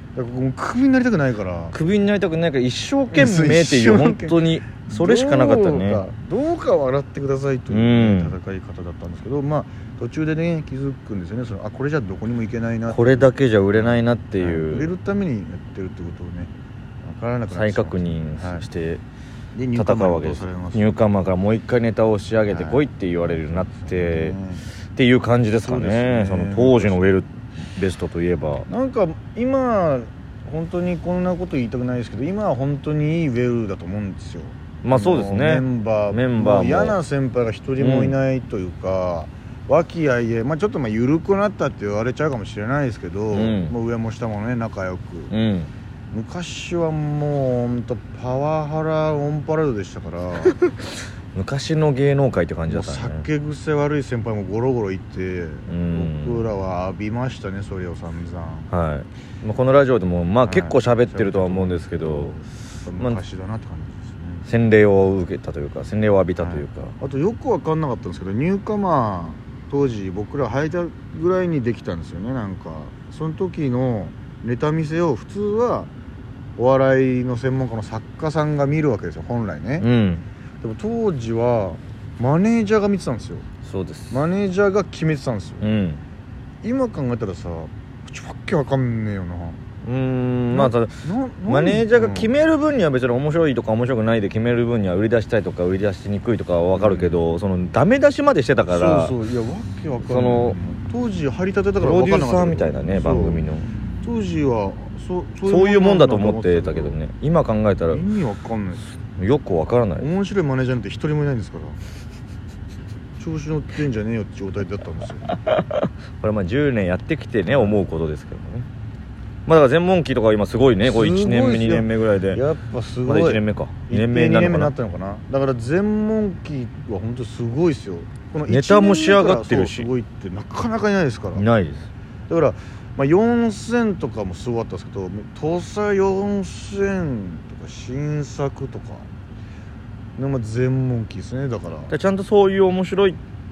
だからもうクビになりたくないからビになりたくないから一生懸命っていそうう本当にそれしかなかったどうねかどうか笑ってくださいという、ねうん戦い方だったんですけどまあ途中でね気づくんですよねそのあこれじゃどこにも行けないなこれだけじゃ売れないなっていはい売れうるためにやってるってことをね分からなくな再確認はいしてで戦うわけです入荷までニューカマーからもう一回ネタを仕上げてこいって言われるようになっえてっていう感じですかそうでねすそねの当時のウェルベストといえばなんか今本当にこんなこと言いたくないですけど今は本当にいいウェルだと思うんですよまあそうですメねンバーメンバーもう嫌な先輩が一人もいないというか、和気あいえ、まあ、ちょっとまあ緩くなったって言われちゃうかもしれないですけど、んもう上も下もね仲良く、うん昔はもう本当パワハラオンパレードでし たから昔の芸能界って感じもだうったね酒癖悪い先輩もゴロゴロいて、ん僕らは浴びましたねそれを散々はい、まあ、このラジオでもまあはい結構喋ってるとは思うんですけど、まあ昔だなって感じですね、洗礼を受けたというか洗礼を浴びたというか、あとよく分かんなかったんですけどニューカマー当時僕ら履いたぐらいにできたんですよねなんかその時のネタ見せを普通はお笑いの専門家の作家さんが見るわけですよ本来ね、うんでも当時はマネージャーが見てたんですよそうです、マネージャーが決めてたんですようん今考えたらさちょわけわかんねえよなうーんまあただななマネージャーが決める分には別に面白いとか面白くないで決める分には売り出したいとか売り出しにくいとかは分かるけど、そのダメ出しまでしてたからそうそういやわけわかんなそいの当時張り立てたプからロわデかュんなーかサったーみたいなね番組のの当時はそそそういうもんだと思っなてんだたとけど思ってね今考えたら意味わかんないですよく分からない面白いマネージャーなんて一人もいないんですから調子乗ってんじゃねえよって状態だったんですよこれまあ10年やってきてね思うことですけどねまあだから全問期とかは今すごいねこれすごいっすよ1年目2年目ぐらいでやっぱすまごだい1年目か2年目に一なる平二年のか目にななったのかなだから全問期は本当すごいですよこのネタも一年目か仕上らがってるしそうすごいってなかなかいないですからいないですだから、まあ、4000とかもすごかったですけど土佐4000とか新作とか、ねまあ、全問期ですねだからだからちゃんとそういう面白いっ